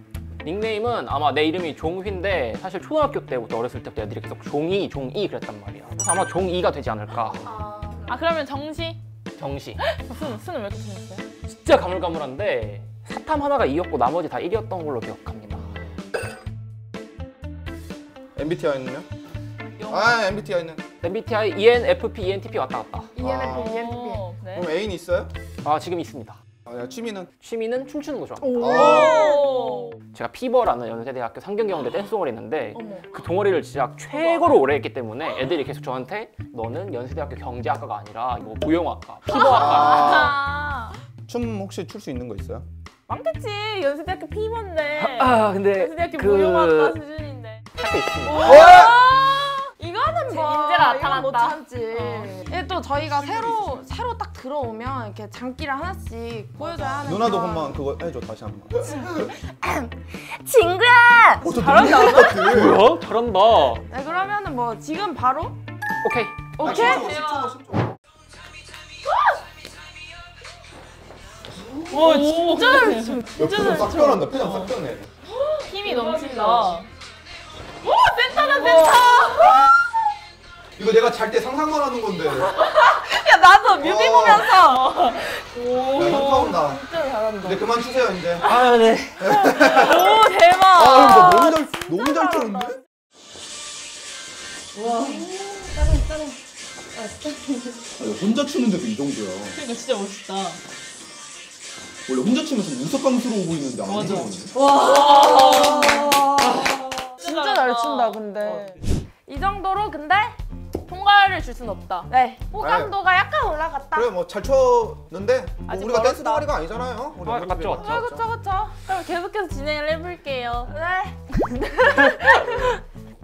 닉네임은 아마 내 이름이 종휘인데 사실 초등학교 때부터 어렸을 때부터 애들이 계속 종이, 종이 그랬단 말이야. 그래서 아마 종이가 되지 않을까. 아, 아 그러면 정시? 정시. 수능 수능 몇개 틀렸어요? 진짜 가물가물한데 사탐 하나가 2였고 나머지 다 1이었던 걸로 기억합니다. MBTI는요? 아 MBTI는 MBTI, ENFP, ENTP 왔다 갔다. ENFP, ENFP. 오, 그래? 그럼 애인 있어요? 아 지금 있습니다. 아, 야, 취미는? 취미는 춤추는 거 좋아. 오. 제가 피버라는 연세대학교 상경경대 댄스 동아리 있는데 어머. 그 동아리를 진짜 최고로 오래 했기 때문에 애들이 계속 저한테 너는 연세대학교 경제학과가 아니라 뭐 무용학과, 피버학과 아. 춤 혹시 출 수 있는 거 있어요? 많겠지. 연세대학교 피임원데. 아 근데 연세대학교 그 무용학과 수준인 데. 할게 있습니다. 이거는 뭐 인재가 이건 못 나타났다. 참지. 이게 또 저희가 새로 새로 딱 들어오면 이렇게 장기를 하나씩 보여줘야 하는. 누나도 그런- 한번 그거 해줘 다시 한 번. 친구야. 어, 저 잘한다. 뭐야? 잘한다. 네 그러면은 뭐 지금 바로 오케이. 오케이. 아, 10초, 10초. 와 진짜 야, 표정 싹 변한다. 표정 싹 변해. 힘이 넘친다. 오 센터. 이거 내가 잘 때 상상만 하는 건데. 야, 야 나도 뮤비 어. 보면서. 현타 온다. 진짜 잘한다. 이제 그만 추세요 이제. 아 네. 오 대박. 아, 너 너무 잘 너무 잘 추는데? 아, 이거 혼자 추는데도 이 정도야. 그러니까 진짜 멋있다. 원래 혼자 추면 좀 우스꽝스러워 보이는데 안 맞아. 그러네. 진짜 잘 춘다 근데. 이 정도로 근데 통과를 줄순 없다. 네 호감도가 약간 올라갔다. 그래 뭐잘 췄는데 뭐 아직 우리가 댄스 멀었다. 동아리가 아니잖아요. 우리 아, 맞죠. 맞죠. 그쵸 그쵸. 그럼 계속해서 진행을 해볼게요. 네.